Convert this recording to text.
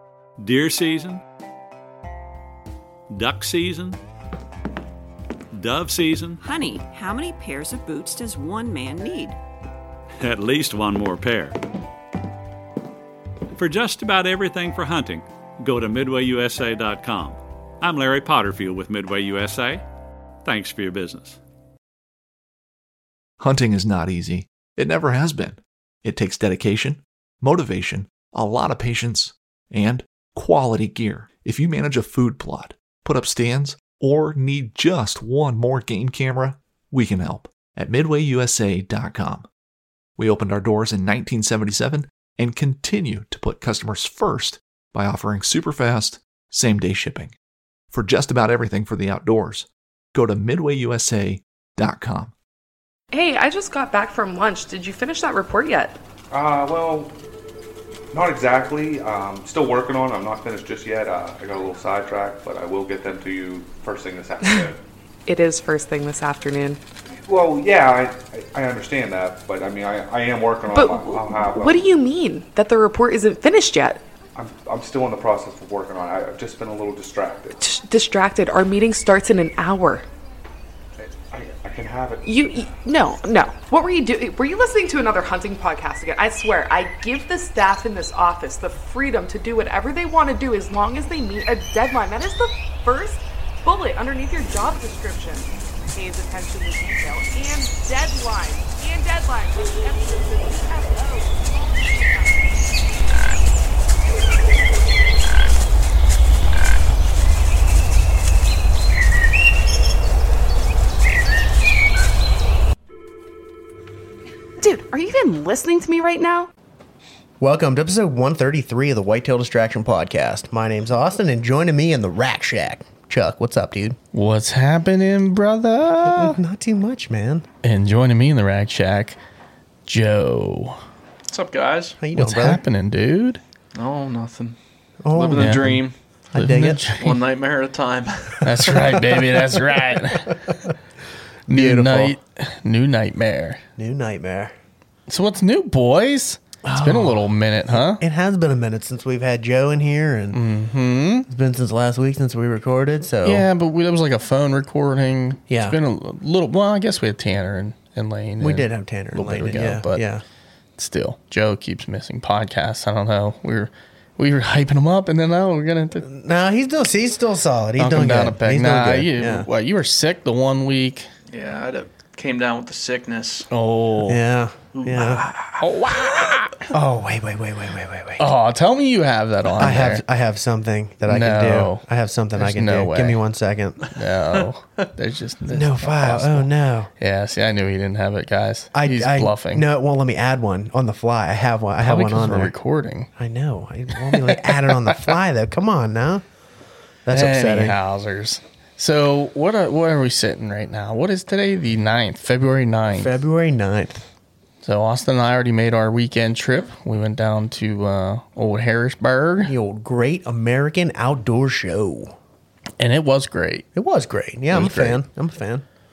Deer season? Duck season? Dove season? Honey, how many pairs of boots does one man need? At least one more pair. For just about everything for hunting, go to MidwayUSA.com. I'm Larry Potterfield with Midway USA. Thanks for your business. Hunting is not easy. It never has been. It takes dedication, motivation, a lot of patience, and quality gear. If you manage a food plot, put up stands, or need just one more game camera, we can help at midwayusa.com. We opened our doors in 1977 and continue to put customers first by offering super fast, same day shipping. For just about everything for the outdoors, go to midwayusa.com. Hey, I just got back from lunch. Did you finish that report yet? Uh, well, not exactly. Um, still working on. it. I'm not finished just yet. Uh, I got a little sidetracked, but I will get them to you first thing this afternoon. It is first thing this afternoon. well, yeah, I, I I understand that, but I mean, I, I am working on. But it. I'll, I'll have. what do you mean that the report isn't finished yet? I'm, I'm still in the process of working on. it. I, I've just been a little distracted. Shh, Distracted. Our meeting starts in an hour. I, I can have it. You y- no no. What were you doing? Were you listening to another hunting podcast again? I swear, I give the staff in this office the freedom to do whatever they want to do as long as they meet a deadline. That is the first bullet underneath your job description. Pays attention to detail and deadline and deadline. Everything's in the FO. Dude, are you even listening to me right now? Welcome to episode 133 of the Whitetail Distraction Podcast. My name's Austin, and joining me in the Rack Shack, Chuck. What's up, dude? What's happening, brother? Not too much, man. And joining me in the Rack Shack, Joe. What's up, guys? How you doing, What's brother? happening, dude? Oh, nothing. Oh, Living yeah. the dream. I dig Living the it. dream. One nightmare at a time. That's right, baby. That's right. New Beautiful. night, new nightmare. New nightmare. So what's new, boys? It's been a little minute, huh? It has been a minute since we've had Joe in here, and it's been since last week since we recorded. So Yeah, but we, that was like a phone recording. Yeah. it's been a little. Well, I guess we had Tanner and, and Lane. we and did have Tanner and little bit Layden. ago, Yeah, but- yeah. Still, Joe keeps missing podcasts. I don't know. We were we were hyping him up, and then oh, we're gonna have to No, he's still he's still solid. He's knock doing him down good. a peg. He's doing nah, good. you yeah. what? You were sick the one week. yeah, I had a- came down with the sickness. Oh, Yeah. Yeah. Oh, wait, wait, wait, wait, wait, wait, wait. Oh, tell me you have that on. I have there. I have something that I No. can do. I have something I There's can no do. way. Give me one second. no. There's just there's No not file. possible. Oh no. Yeah, see, I knew he didn't have it, guys. I, He's I, bluffing. No, it won't let me add one on the fly. I have one. I have Probably one because on we're there. recording. I know. I won't be like add it on the fly though. Come on now. That's upsetting. Housers. So what are what are we sitting right now? What is today? The 9th, February 9th. February 9th. so Austin and I already made our weekend trip. We went down to uh, old Harrisburg, The old Great American Outdoor Show. and it was great. It was great. Yeah, I'm a was great. fan. I'm a fan.